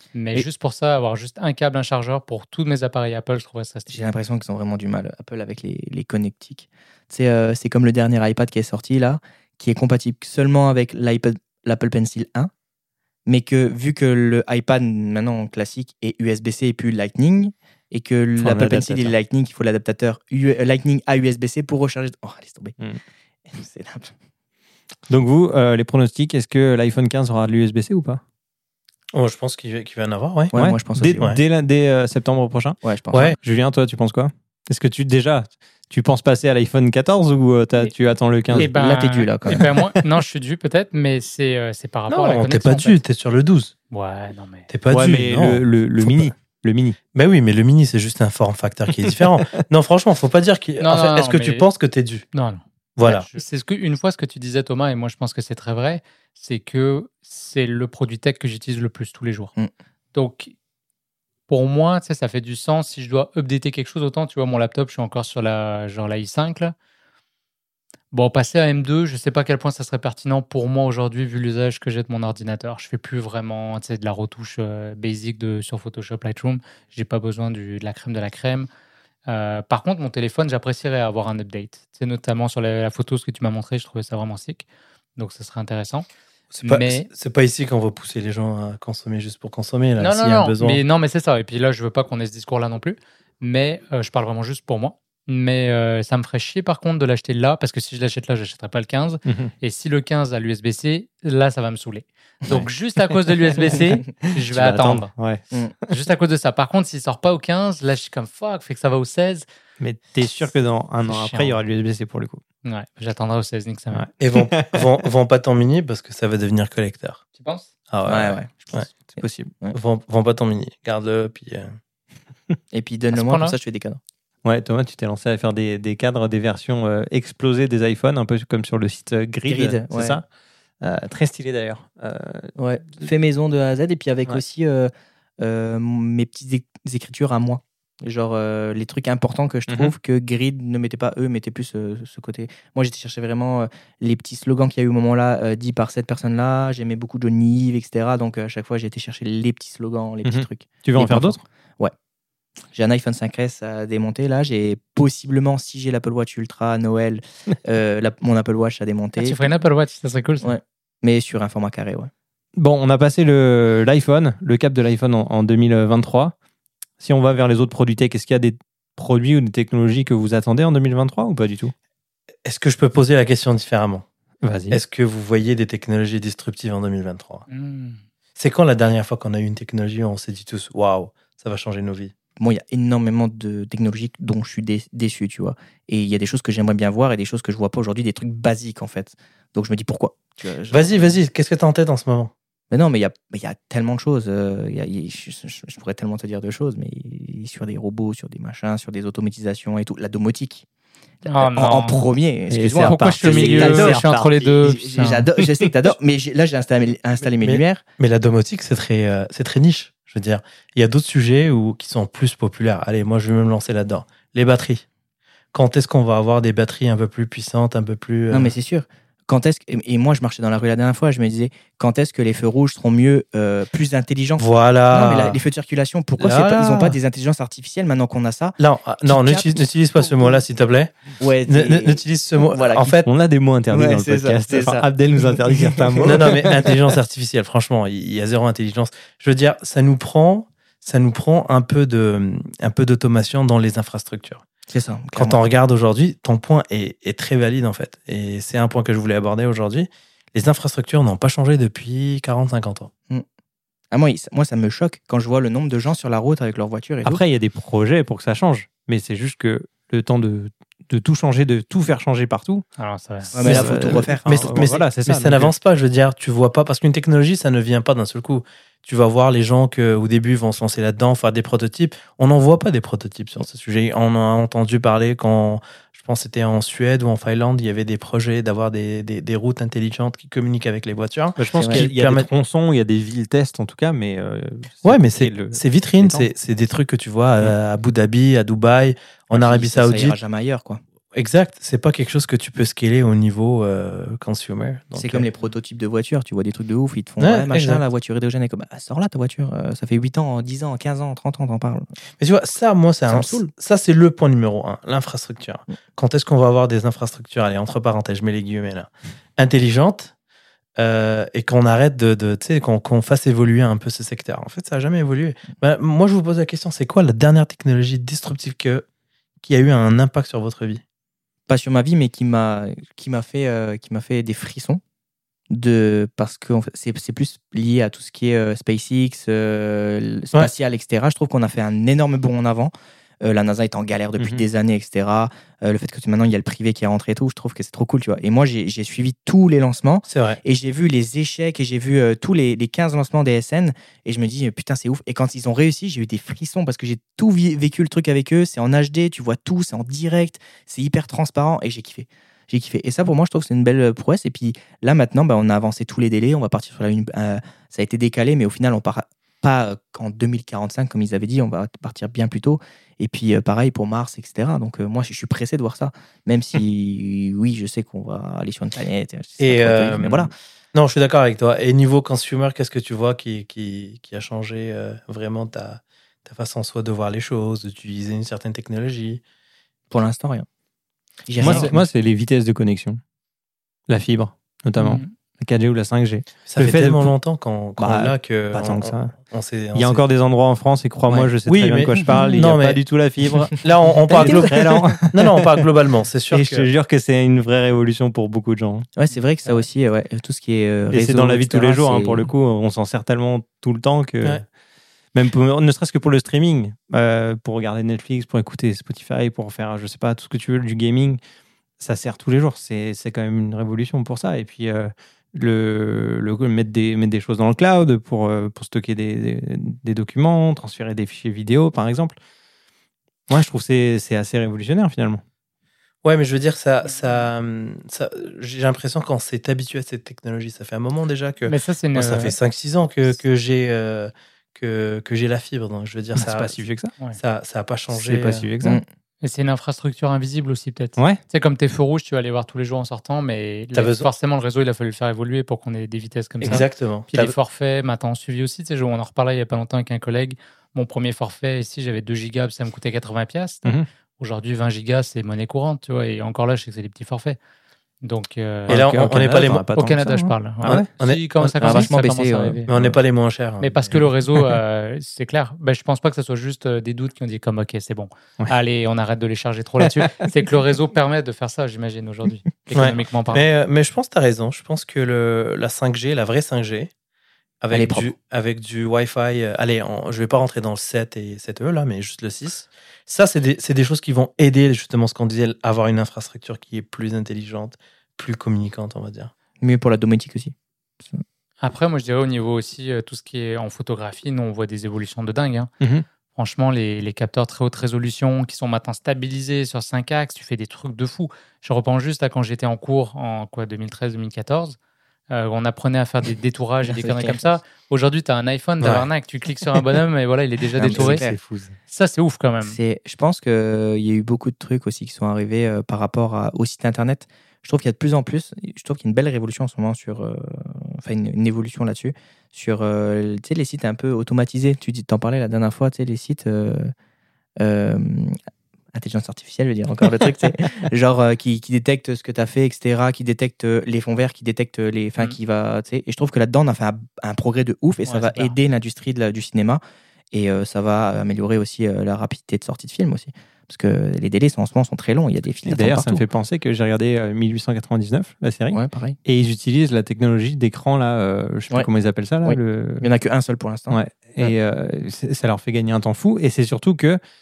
Mais Et- juste pour ça, avoir juste un câble, un chargeur pour tous mes appareils Apple, je trouverais ça J'ai stylé. l'impression qu'ils ont vraiment du mal, Apple, avec les, les connectiques. Tu sais, euh, c'est comme le dernier iPad qui est sorti là, qui est compatible seulement avec l'iPad- l'Apple Pencil 1, mais que vu que le iPad maintenant classique est USB-C et plus Lightning, et que Faut un l'Apple Pencil est adaptateur. Lightning, il faut l'adaptateur U- euh, Lightning à USB-C pour recharger. Oh, laisse tomber. Hmm. C'est n'importe- Donc vous, euh, les pronostics, est-ce que l'iPhone 15 aura de l'USB-C ou pas Oh, je pense qu'il va- qu'il va en avoir, ouais. Ouais, moi je pense dès, aussi. Ouais, dès la- dès, euh, septembre prochain. Ouais, je pense. Ouais. Julien, toi, tu penses quoi Est-ce que tu déjà, tu penses passer à l'iPhone 14 ou euh, t'as- Et- tu attends le 15 Eh ben, Là, t'es dû, là, quand eh ben, moi, non, je suis dû peut-être, mais c'est euh, c'est par rapport à la Non, t'es connexion. pas en fait. dessus, t'es sur le 12. Ouais, non, mais. T'es pas Ouais, dessus. mais non. le, le- le Faut mini, le mini. Ben oui, mais le mini, c'est juste un form factor qui est différent. non, franchement, faut pas dire qu'il. Non, en fait, non, Est-ce non, que tu mais- penses que t'es dû Non, non. Voilà. Je- C'est ce que, une fois ce que tu disais, Thomas, et moi je pense que c'est très vrai, c'est que c'est le produit tech que j'utilise le plus tous les jours. Mm. Donc, pour moi, tu sais, ça fait du sens. Si je dois updater quelque chose, autant, tu vois, mon laptop, je suis encore sur la, genre, la i5. là. Bon, passer à M2, je sais pas à quel point ça serait pertinent pour moi aujourd'hui, vu l'usage que j'ai de mon ordinateur. Je fais plus vraiment tu sais, de la retouche euh, basic de, sur Photoshop Lightroom. J'ai pas besoin du- de la crème de la crème. Euh, par contre, mon téléphone, j'apprécierais avoir un update. C'est notamment sur la, la photo, ce que tu m'as montré, je trouvais ça vraiment sick. Donc, ça serait intéressant. C'est pas, Mais- c'est pas ici qu'on va pousser les gens à consommer juste pour consommer. Là, non, s'il non, y a un non, besoin. mais non, mais c'est ça. Et puis là, je veux pas qu'on ait ce discours-là non plus. Mais euh, je parle vraiment juste pour moi. Mais euh, ça me ferait chier par contre de l'acheter là, parce que si je l'achète là, j'achèterai pas le 15. Mhm. Et si le 15 a l'USB-C, là, ça va me saouler. Donc, juste à cause de l'USB-C, je Tu vais vas attendre. Ouais. Juste à cause de ça. Par contre, s'il sort pas au 15, là, je suis comme fuck, fait que ça va au 16. Mais t'es sûr que dans un an C'est après, chiant. il y aura de l'USB-C pour le coup. Ouais, j'attendrai au 16, nique ça. Ouais. Et vends, vends, vends pas ton mini parce que ça va devenir collecteur. Tu penses Ah ouais. ouais. ouais. C'est possible. Vends, vends pas ton mini. Garde-le. Puis, euh, Et puis À ce donne-le-moi, comme point-là ça je fais des cadeaux. Ouais, Thomas, tu t'es lancé à faire des, des cadres, des versions euh, explosées des iPhones, un peu comme sur le site euh, Grid, Grid, c'est ouais. ça Euh, Très stylé d'ailleurs. Euh, Ouais, fait maison de A à Z et puis avec Ouais. aussi euh, euh, mes petites é- écritures à moi. Genre euh, les trucs importants que je Mhm. trouve que Grid ne mettait pas eux, mettait plus euh, ce côté. Moi j'étais cherché vraiment euh, les petits slogans qu'il y a eu au moment là, euh, dit par cette personne-là. J'aimais beaucoup Johnny Yves, etc. Donc euh, à chaque fois j'ai été chercher les petits slogans, les petits Mhm. trucs. tu veux en Les faire points d'autres J'ai un iPhone 5S à démonter là. J'ai possiblement, si j'ai l'Apple Watch Ultra à Noël, euh, la- mon Apple Watch à démonter. Ah, Tu ferais une Apple Watch, ça serait cool. ça. Ouais. Mais sur un format carré, ouais. Bon, on a passé le- l'iPhone, le, cap de l'iPhone en, en 2023. Si on va vers les autres produits tech, est-ce qu'il y a des produits ou des technologies que vous attendez en 2023 ou pas du tout Est-ce que je peux poser la question différemment Vas-y. Est-ce que vous voyez des technologies disruptives en 2023 Mm. C'est quand la dernière fois qu'on a eu une technologie où on s'est dit tous waouh, ça va changer nos vies Bon, il y a énormément de technologies dont je suis dé- déçu, tu vois. Et il y a des choses que j'aimerais bien voir et des choses que je vois pas aujourd'hui, des trucs basiques en fait. Donc je me dis pourquoi. Tu vois, je- Vas-y, vas-y. Qu'est-ce que t'as en tête en ce moment Mais non, mais il y a, mais il y a tellement de choses. euh, il y a- il- je, je- je pourrais tellement te dire de choses, mais il- sur des robots, sur des machins, sur des automatisations et tout, la domotique. Oh en, non. en premier. Excuse-moi. c'est Pourquoi je reparti. suis au Je sais que milieu t'adores, Je suis entre les deux. putain. J'adore, je sais que t'adores, mais j'ai- là j'ai installé, installé mes Mais- lumières. Mais la domotique, c'est très, euh, c'est très niche. Je veux dire, il y a d'autres sujets où, qui sont plus populaires. Allez, moi, je vais me lancer là-dedans. Les batteries. Quand est-ce qu'on va avoir des batteries un peu plus puissantes, un peu plus. euh, Non, mais c'est sûr. quand est-ce que- et moi je marchais dans la rue la dernière fois, je me disais quand est-ce que les feux rouges seront mieux, euh, plus intelligents. Voilà. Non, mais la- les feux de circulation, pourquoi c'est Là. pas- ils n'ont pas des intelligences artificielles maintenant qu'on a ça Non, ah, non, Qui n'utilise capte- n'utilise pas ce mot-là, s'il te plaît. Ouais. Ne- des- ne- N'utilise ce mot. Voilà, en qui- fait, On a des mots interdits Ouais, dans le c'est ça, podcast. c'est Enfin, ça. Abdel nous interdit certains mots. non, non, mais intelligence artificielle, franchement, il il y a zéro intelligence. Je veux dire, ça nous prend, ça nous prend un peu de, un peu d'automation dans les infrastructures. C'est ça. Quand clairement. on regarde aujourd'hui, ton point est, est très valide en fait, et c'est un point que je voulais aborder aujourd'hui. Les infrastructures n'ont pas changé depuis 40-50 ans. Ah, moi, il- moi, ça me choque quand je vois le nombre de gens sur la route avec leur voiture et tout. Après, il y a des projets pour que ça change, mais c'est juste que le temps de, de tout changer, de tout faire changer partout. Alors, ça, Ouais, mais là, faut ça- tout refaire. Ah, Mais, Enfin, mais- voilà, c'est mais ça. ça euh, Donc, n'avance pas, je veux dire, tu vois pas, parce qu'une technologie, ça ne vient pas d'un seul coup. Tu vas voir les gens que au début vont se lancer là-dedans, faire des prototypes. On n'en voit pas des prototypes sur ce sujet. On en a entendu parler quand, je pense, que c'était en Suède ou en Finlande, il y avait des projets d'avoir des, des- des routes intelligentes qui communiquent avec les voitures. Je pense C'est qu'il y a- vrai. il y a des Permettre- tronçons, il y a des villes tests en tout cas, mais. euh, Ouais, mais c'est le- c'est vitrine, l'étang. c'est c'est des trucs que tu vois euh, à Abu Dhabi, à Dubaï, en Arabie Ça- Ça Saoudite. ira jamais ailleurs, quoi. Exact, c'est pas quelque chose que tu peux scaler au niveau euh, consumer. Donc, C'est comme euh, les prototypes de voitures, tu vois des trucs de ouf, ils te font Ouais, ouais, machin, exact. la voiture hydrogène est comme ah, sors là ta voiture, euh, ça fait 8 ans, 10 ans, 15 ans, 30 ans, t'en parles. Mais tu vois, ça, moi, c'est Ça un- me saoule. Mm. ça, c'est le point numéro un, l'infrastructure. Quand est-ce qu'on va avoir des infrastructures, allez, entre parenthèses, je mets les guillemets là, intelligentes, euh, et qu'on arrête de, de- tu sais, qu'on qu'on fasse évoluer un peu ce secteur. En fait, ça n'a jamais évolué. Ben, moi, je vous pose la question, c'est quoi la dernière technologie disruptive que, qui a eu un impact sur votre vie Pas sur ma vie, mais qui m'a qui m'a fait euh, qui m'a fait des frissons de parce que en fait, c'est c'est plus lié à tout ce qui est euh, SpaceX, euh, le spatial, etc. Je trouve qu'on a fait un énorme bond en avant. Euh, la NASA est en galère depuis Mhm. des années, etc. Euh, le fait que maintenant il y a le privé qui est rentré et tout, je trouve que c'est trop cool, tu vois. Et moi j'ai j'ai suivi tous les lancements. C'est vrai. et j'ai vu les échecs et j'ai vu euh, tous les, les 15 lancements des SN et je me dis euh, putain c'est ouf et quand ils ont réussi j'ai eu des frissons parce que j'ai tout vi- vécu le truc avec eux c'est en HD tu vois tout c'est en direct c'est hyper transparent et j'ai kiffé j'ai kiffé et ça pour moi je trouve que c'est une belle euh, prouesse et puis là maintenant bah, on a avancé tous les délais on va partir sur la lune euh, ça a été décalé mais au final on part pas euh, en 2045 comme ils avaient dit on va partir bien plus tôt et puis euh, pareil pour Mars etc donc euh, moi je je suis pressé de voir ça même si oui je sais qu'on va aller sur une planète c'est Et, pas trop terrible, euh, mais voilà Non, je suis d'accord avec toi. Et niveau consumer, qu'est-ce que tu vois qui, qui, qui a changé euh, vraiment ta, ta façon soit de voir les choses, d'utiliser une certaine technologie Pour l'instant, rien. J'ai Moi, rien. c'est- moi, c'est les vitesses de connexion. La fibre, notamment. Mm. La 4G ou la 5G. Ça Le fait, fait de- tellement longtemps qu'on qu'on Bah, l'a que. Pas tant on- que ça. on s'est- on Il y s'est- a encore des endroits en France, et crois-moi, Ouais. je sais Oui, très bien mais- de quoi je parle. Il n'y a Non, mais- pas du tout la fibre. Là, on, on parle glo- Très lent. non, non, on parle globalement. C'est sûr hein. Et je te que jure que c'est une vraie révolution pour beaucoup de gens. Ouais, c'est vrai que ça aussi, euh, ouais, tout ce qui est. euh, Et c'est réseau, dans la vie de tous etc., les jours, hein, c'est- pour le coup, on s'en sert tellement tout le temps que. Ouais. Même pour- ne serait-ce que pour le streaming, euh, pour regarder Netflix, pour écouter Spotify, pour faire, je sais pas, tout ce que tu veux, du gaming, ça sert tous les jours. C'est c'est quand même une révolution pour ça. Et puis, euh, le, le- mettre, des, mettre des choses dans le cloud pour, euh, pour stocker des, des- des documents, transférer des fichiers vidéo, par exemple. Moi, je trouve que c'est- c'est assez révolutionnaire finalement. Ouais, mais je veux dire, ça, ça, hum, ça- j'ai l'impression qu'on s'est habitué à cette technologie. Ça fait un moment déjà que. Mais ça, c'est une. euh, Moi, ça fait 5-6 ans que, que j'ai euh, que, que j'ai la fibre. Donc, je veux dire, Ah, C'est ça pas si vieux que ça. ça, ça a pas changé. euh, C'est pas si vieux que ça. Mm. euh, Mais c'est une infrastructure invisible aussi, peut-être. Ouais. C'est comme tes feux rouges, tu vas les voir tous les jours en sortant, mais T'as là, besoin- forcément, le réseau, il a fallu le faire évoluer pour qu'on ait des vitesses comme ça. Exactement. Puis T'as- les forfaits, maintenant suivi aussi, tu sais, je- on en reparlait il n'y a pas longtemps avec un collègue. Mon premier forfait, ici, j'avais 2 gigas, puis ça me coûtait 80 piastres. Mhm. Aujourd'hui, 20 gigas, c'est monnaie courante, tu vois. Et encore là, je sais que c'est des petits forfaits. Donc, euh, Et là, on- Au on Canada, n'est pas les t'en as mo- pas au tant que ça, Canada, je hein. parle. Ah ouais On Si, est- quand on- ça on a commence, ça vachement commence baissé, à ouais. arriver. Mais on euh, n'est pas les moins chers. hein. Mais parce que le réseau, euh, c'est clair. Ben, je pense pas que ce soit juste euh, des doutes qui ont dit comme ok, c'est bon. Ouais. Allez, on arrête de les charger trop là-dessus. c'est que le réseau permet de faire ça, j'imagine, aujourd'hui, économiquement parlant. Mais, euh, mais je pense que tu as raison. Je pense que le, la 5G, la vraie 5G, Elle est avec propre. du, avec du Wi-Fi, euh, allez, on- je vais pas rentrer dans le 7 et 7E là, mais juste le 6. Ça, c'est des, c'est des choses qui vont aider justement ce qu'on disait, avoir une infrastructure qui est plus intelligente, plus communicante, on va dire. Mieux pour la domotique aussi. Après, moi, je dirais au niveau aussi, euh, tout ce qui est en photographie, nous, on voit des évolutions de dingue. hein. Mhm. Franchement, les, les capteurs très haute résolution qui sont maintenant stabilisés sur 5 axes, tu fais des trucs de fou. Je repense juste à quand j'étais en cours en quoi 2013-2014. euh, on apprenait à faire des détourages et des C'est conneries clair. comme ça. Aujourd'hui, tu as un iPhone, t'as Ouais. l'arnaque, tu cliques sur un bonhomme et voilà, il est déjà Non, mais détouré. clair. C'est fou. ça. Ça, c'est ouf quand même. euh, C'est, je pense qu'il y a eu beaucoup de trucs aussi qui sont arrivés euh, par rapport à- au site internet. Je trouve qu'il y a de plus en plus, je trouve qu'il y a une belle révolution en ce moment sur, euh, enfin une, une évolution là-dessus, sur euh, tu sais, les sites un peu automatisés. Tu dis, t'en parlais la dernière fois, tu sais, les sites euh, euh, intelligence artificielle, je veux dire encore le truc, tu sais, genre euh, qui, qui détecte ce que tu as fait, etc., qui détecte euh, les fonds verts, qui détecte les, enfin Mhm. qui va, tu sais. Et je trouve que là-dedans, on a fait un, un progrès de ouf et ça Ouais, va c'est clair. aider l'industrie de la- du cinéma et euh, ça va améliorer aussi euh, la rapidité de sortie de film aussi. Parce que les délais sont, en ce moment sont très longs, il y a des Et films D'ailleurs, ça partout. me fait penser que j'ai regardé euh, 1899, la série, Ouais, pareil. et ils utilisent la technologie d'écran, là, euh, je sais Ouais. plus comment ils appellent ça, là, Oui. le- Il n'y en a qu'un seul pour l'instant. Ouais. Et euh, c'est- ça leur fait gagner un temps fou. Et c'est surtout que